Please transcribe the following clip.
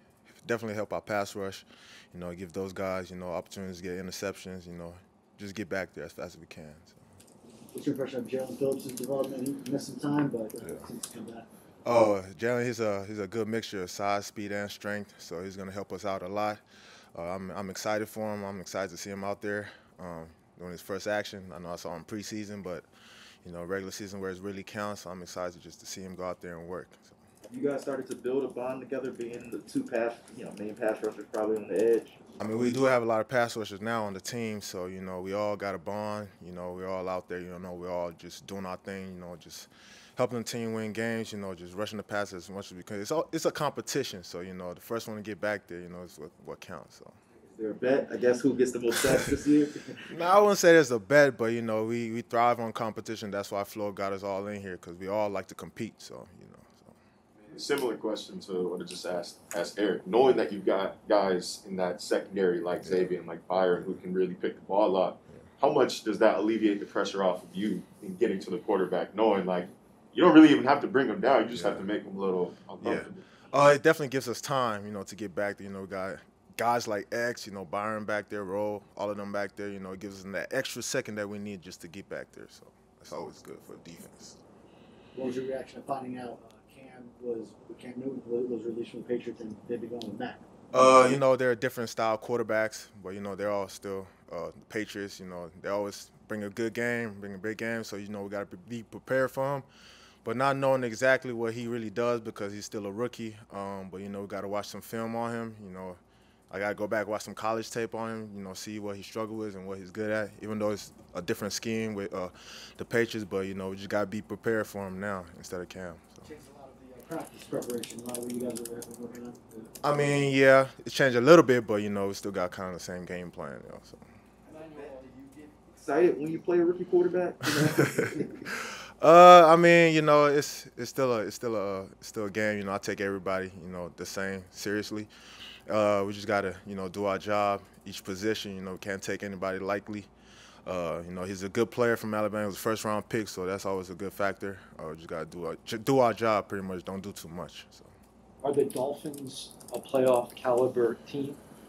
Definitely help our pass rush. You know, give those guys, you know, opportunities to get interceptions. You know, just get back there as fast as we can. So. What's your impression of Jaelan Phillips' development? He missed some time, but uh, Yeah. since he's come back. Oh, Jaelan, he's a he's a good mixture of size, speed, and strength. So he's going to help us out a lot. Uh, I'm I'm excited for him. I'm excited to see him out there um, doing his first action. I know I saw him preseason, but you know, regular season where it really counts. So I'm excited just to see him go out there and work. So. You guys started to build a bond together, being the two pass, you know, main pass rushers probably on the edge. I mean, we do have a lot of pass rushers now on the team, so you know we all got a bond. You know, we're all out there. You know, we're all just doing our thing. You know, just helping the team win games. You know, just rushing the passes as much as we can. It's all, it's a competition, so you know the first one to get back there, you know, is what, what counts. So. Is there a bet? I guess who gets the most sacks this year? No, I wouldn't say there's a bet, but you know we, we thrive on competition. That's why Flo got us all in here because we all like to compete. So you know. So. Similar question to what I just asked asked Eric. Knowing that you've got guys in that secondary like Xavier and like Byron who can really pick the ball up, how much does that alleviate the pressure off of you in getting to the quarterback? Knowing like you don't really even have to bring them down, you just have to make them a little uncomfortable. Uh, it definitely gives us time, you know, to get back there. You know, guy, guys like X, you know, Byron back there, Rowe, all of them back there. You know, it gives us that extra second that we need just to get back there. So that's always good for defense. What was your reaction to finding out uh, Cam was Cam Newton was was released from the Patriots and they'd be going with Mac? Uh, you know, they're different style quarterbacks, but you know, they're all still uh, Patriots. You know, they always bring a good game, bring a big game. So you know, we got to be prepared for him. But not knowing exactly what he really does because he's still a rookie. Um, but you know, we got to watch some film on him. You know, I got to go back watch some college tape on him. You know, see what he struggled with and what he's good at. Even though it's a different scheme with uh, the Patriots, but you know, we just got to be prepared for him now instead of Cam. So. Practice preparation, a lot of what you guys were working on. I mean, yeah, it changed a little bit, but you know, we still got kind of the same game plan. You know, so. Do you get excited when you play a rookie quarterback? You know? Uh, I mean, you know, it's it's still a it's still a it's still a game. You know, I take everybody, you know, the same seriously. Uh, we just gotta, you know, do our job. Each position, you know, can't take anybody lightly. Uh, you know, he's a good player from Alabama. He was a first round pick, so that's always a good factor. Uh, we just gotta do our do our job pretty much. Don't do too much. So Are the Dolphins a playoff caliber team?